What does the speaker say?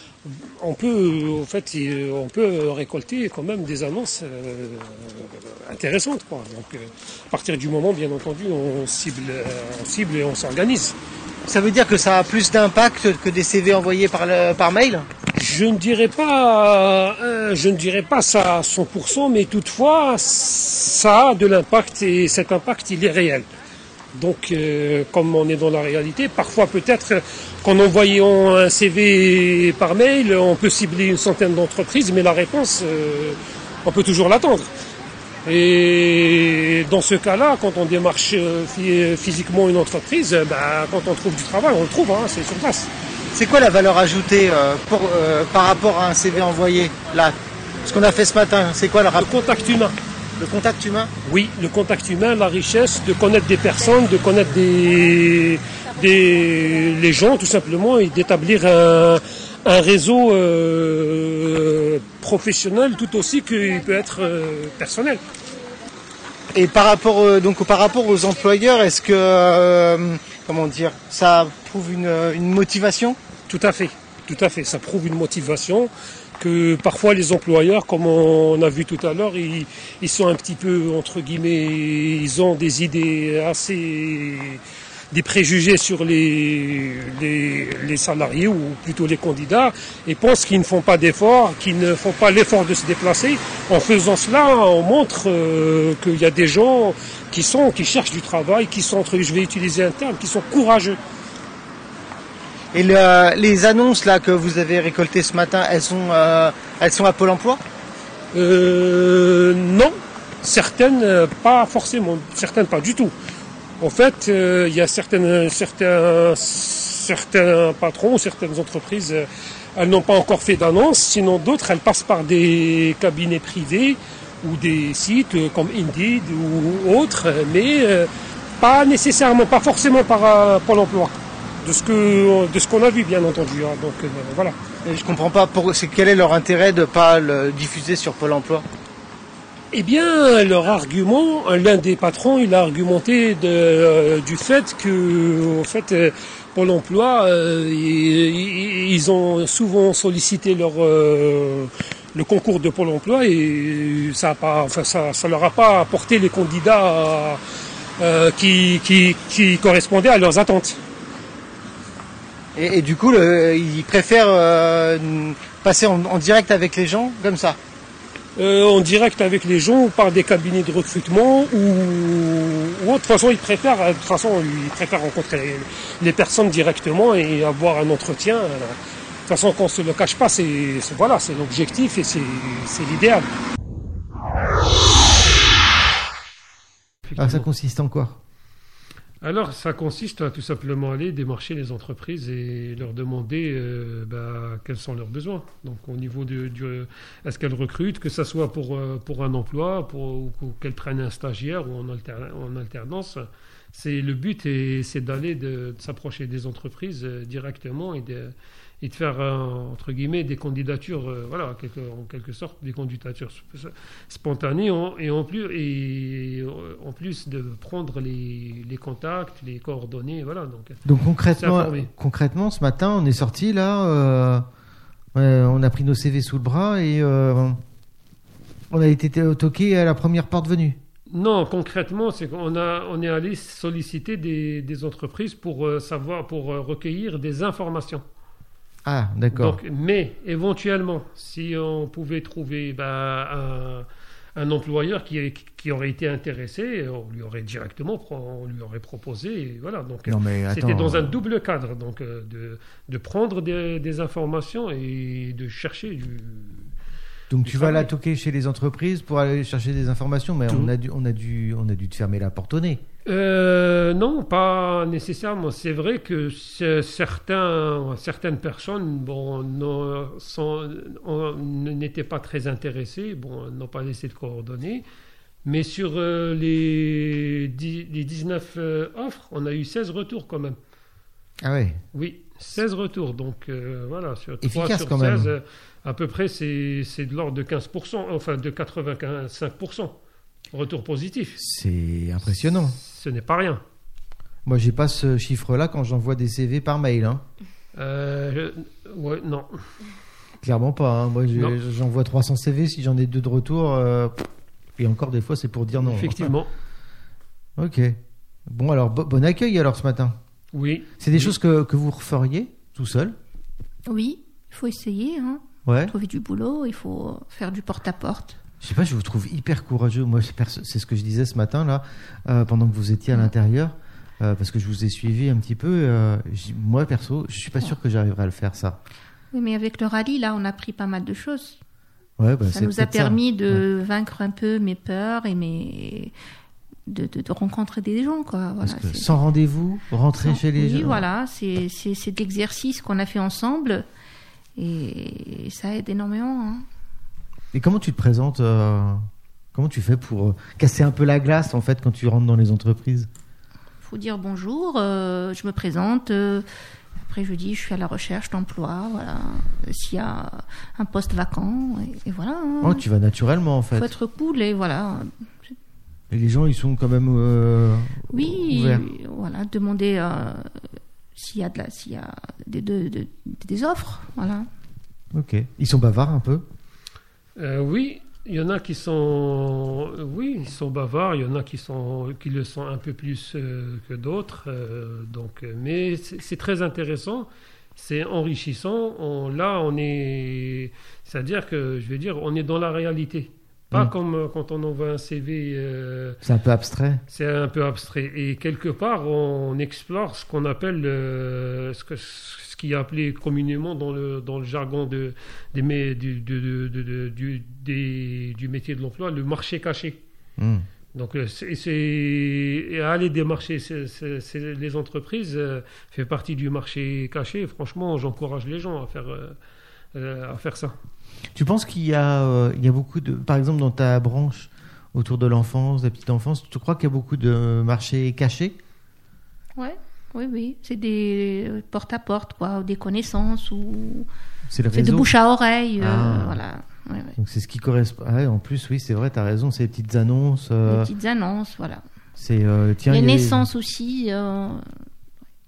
on peut, en fait, euh, on peut récolter quand même des annonces euh, intéressantes. Quoi. Donc, euh, à partir du moment, bien entendu, on cible, euh, on cible et on s'organise. Ça veut dire que ça a plus d'impact que des CV envoyés par, le- par mail Je ne dirais pas, euh, je ne dirais pas ça à 100%, mais toutefois, ça a de l'impact et cet impact, il est réel. Donc, euh, comme on est dans la réalité, parfois peut-être euh, qu'en envoyant un CV par mail, on peut cibler une centaine d'entreprises, mais la réponse, euh, on peut toujours l'attendre. Et dans ce cas-là, quand on démarche euh, phy- physiquement une entreprise, euh, bah, quand on trouve du travail, on le trouve, hein, c'est sur place. C'est quoi la valeur ajoutée euh, pour, euh, par rapport à un CV envoyé là Ce qu'on a fait ce matin, c'est quoi le, Le rap- contact humain. le contact humain Oui, le contact humain, la richesse, de connaître des personnes, de connaître des, des les gens tout simplement et d'établir un, un réseau euh, professionnel tout aussi qu'il peut être euh, personnel. Et par rapport, euh, donc, par rapport aux employeurs, est-ce que, euh, comment dire, ça prouve une, euh, une motivation Tout à fait, tout à fait. Ça prouve une motivation que parfois les employeurs, comme on a vu tout à l'heure, ils, ils sont un petit peu, entre guillemets, ils ont des idées assez. des préjugés sur les, les, les salariés ou plutôt les candidats et pensent qu'ils ne font pas d'efforts, qu'ils ne font pas l'effort de se déplacer. En faisant cela, on montre euh, qu'il y a des gens qui sont, qui cherchent du travail, qui sont, entre- je vais utiliser un terme, qui sont courageux. Et le- les annonces là que vous avez récoltées ce matin, elles sont, euh, elles sont à Pôle Emploi Euh, non, certaines euh, pas forcément, certaines pas du tout. En fait, euh, il y a certaines, certains, certains patrons, certaines entreprises, euh, elles n'ont pas encore fait d'annonce, sinon d'autres, elles passent par des cabinets privés ou des sites euh, comme Indeed ou autres, euh, mais euh, pas nécessairement, pas forcément par euh, Pôle Emploi. De ce que de ce qu'on a vu, bien entendu. hein. Donc euh, voilà. Et Je comprends pas. Pour, c'est quel est leur intérêt de pas le diffuser sur Pôle Emploi Eh bien, leur argument, l'un des patrons, il a argumenté de, euh, du fait que, en fait, euh, Pôle Emploi, euh, ils, ils- ils ont souvent sollicité leur euh, le concours de Pôle Emploi et ça a pas, enfin, ça, ça leur a pas apporté les candidats euh, qui, qui, qui correspondaient à leurs attentes. Et, et du coup, le- ils préfèrent euh, passer en, en direct avec les gens comme ça. euh, en direct avec les gens ou par des cabinets de recrutement ou, ou autre. De toute façon, ils préfèrent, euh, de toute façon, ils préfèrent rencontrer les personnes directement et avoir un entretien. euh. De toute façon, qu'on se le cache pas, c'est c'est- voilà, c'est l'objectif et c'est c'est l'idéal. Ah, ça consiste en quoi Alors, ça consiste à tout simplement aller démarcher les entreprises et leur demander euh, bah, quels sont leurs besoins. Donc, au niveau de, du- est-ce qu'elles recrutent, que ça soit pour, euh, pour un emploi, pour, ou, ou qu'elles prennent un stagiaire ou en, alterna- en alternance. C'est le but, et c'est d'aller de, de s'approcher des entreprises euh, directement et de, et de faire, euh, entre guillemets, des candidatures, euh, voilà, quelque- en quelque sorte, des candidatures sp- spontanées, en- et en plus, et euh, en plus de prendre les, les contacts, les coordonnées, voilà. Donc, Donc concrètement, C'est informé. concrètement, ce matin, on est sorti là, euh, euh, on a pris nos CV sous le bras et euh, on a été toqué à la première porte venue. Non, concrètement, c'est qu'on a, on est allé solliciter des, des entreprises pour euh, savoir, pour euh, recueillir des informations. Ah, d'accord. Donc, mais éventuellement, si on pouvait trouver bah, un, un employeur qui, qui aurait été intéressé, on lui aurait directement, pro- on lui aurait proposé, et voilà. Donc, euh, Non mais c'était attends. dans un double cadre, donc euh, de, de prendre des, des informations et de chercher du. Donc tu du vas la travail. toquer chez les entreprises pour aller chercher des informations, mais Tout. on a dû, on a dû, on a dû te fermer la porte au nez. Euh, non, pas nécessairement. C'est vrai que c'est- certains, certaines personnes bon, n'ont- sont- ont- n'étaient pas très intéressées, bon, n'ont pas laissé de coordonnées. Mais sur euh, les, dix- les 19 euh, offres, on a eu 16 retours quand même. Ah ouais. Oui, 16 retours. Donc euh, voilà, sur 3 Efficace sur quand même. 16, euh, à peu près, c'est c'est de l'ordre de 15%, enfin de 85%. Retour positif. C'est impressionnant. Ce n'est pas rien. Moi, j'ai pas ce chiffre-là quand j'envoie des CV par mail. Hein. Euh, je- ouais, non. Clairement pas. hein. Moi, j'ai- Non. j'envoie 300 CV. Si j'en ai deux de retour, euh, et encore des fois, c'est pour dire non. hein. Effectivement. Ok. Bon, alors, bo- bon accueil alors ce matin. Oui. C'est des Oui. choses que, que vous referiez tout seul Oui, il faut essayer. Hein. Ouais. Trouver du boulot, il faut faire du porte-à-porte. Je sais pas, je vous trouve hyper courageux. Moi, c'est perso- c'est ce que je disais ce matin, là, euh, pendant que vous étiez à Mm. l'intérieur, euh, parce que je vous ai suivi un petit peu. euh, j- moi, perso, je suis pas sûr que j'arriverai à le faire, ça. Oui, mais avec le rallye, là, on a pris pas mal de choses. Ouais, bah, ça c'est nous a peut-être ça. permis de vaincre un peu mes peurs et mes. De, de- de rencontrer des gens, quoi. Voilà, Parce que c'est- sans rendez-vous, rentrer chez les oui, gens. voilà, c'est c'est- c'est de l'exercice qu'on a fait ensemble et ça aide énormément. hein. Et comment tu te présentes euh, Comment tu fais pour euh, casser un peu la glace, en fait, quand tu rentres dans les entreprises faut dire bonjour, euh, je me présente. euh, après, je dis, je suis à la recherche d'emploi. Voilà, s'il y a un poste vacant, et, et voilà. hein. Oh, Tu vas naturellement, en fait. faut être cool et voilà. Et les gens, ils sont quand même. euh, Oui, ouverts. voilà, demander euh, s'il y a de la, s'il y a des, de- de- des offres, voilà. Ok. Ils sont bavards un peu Euh, oui, il y en a qui sont, oui, ils sont bavards. Il y en a qui sont, qui le sont un peu plus euh, que d'autres. euh, donc, euh, mais c'est c'est très intéressant. C'est enrichissant. On- là, on est, c'est-à-dire que je vais dire, on est dans la réalité. Pas Mm. comme euh, quand on envoie un CV. euh, C'est un peu abstrait. C'est un peu abstrait. Et quelque part, on explore ce qu'on appelle euh, ce, que, ce qui est appelé communément dans le, dans le jargon de, des mé- du, du- du- du- du- du- des- du métier de l'emploi, le marché caché. Hmm. Donc, euh, c'est c'est- et aller démarcher c'est- c'est- c'est- les entreprises euh, fait partie du marché caché. Franchement, j'encourage les gens à faire, euh, euh, à faire ça. Tu penses qu'il y, a, euh, il y a beaucoup de. Par exemple, dans ta branche autour de l'enfance, de la petite enfance, tu crois qu'il y a beaucoup de marchés cachés Ouais. Oui, oui, c'est des porte à porte, quoi, ou des connaissances, ou C'est le c'est de réseau. bouche à oreille, euh, Ah. voilà. Ouais, ouais. Donc c'est ce qui correspond. Ah ouais, en plus, oui, c'est vrai, tu as raison, c'est les petites annonces. Des euh, petites annonces, voilà. c'est. euh, tiens, les il y a- naissances aussi. euh,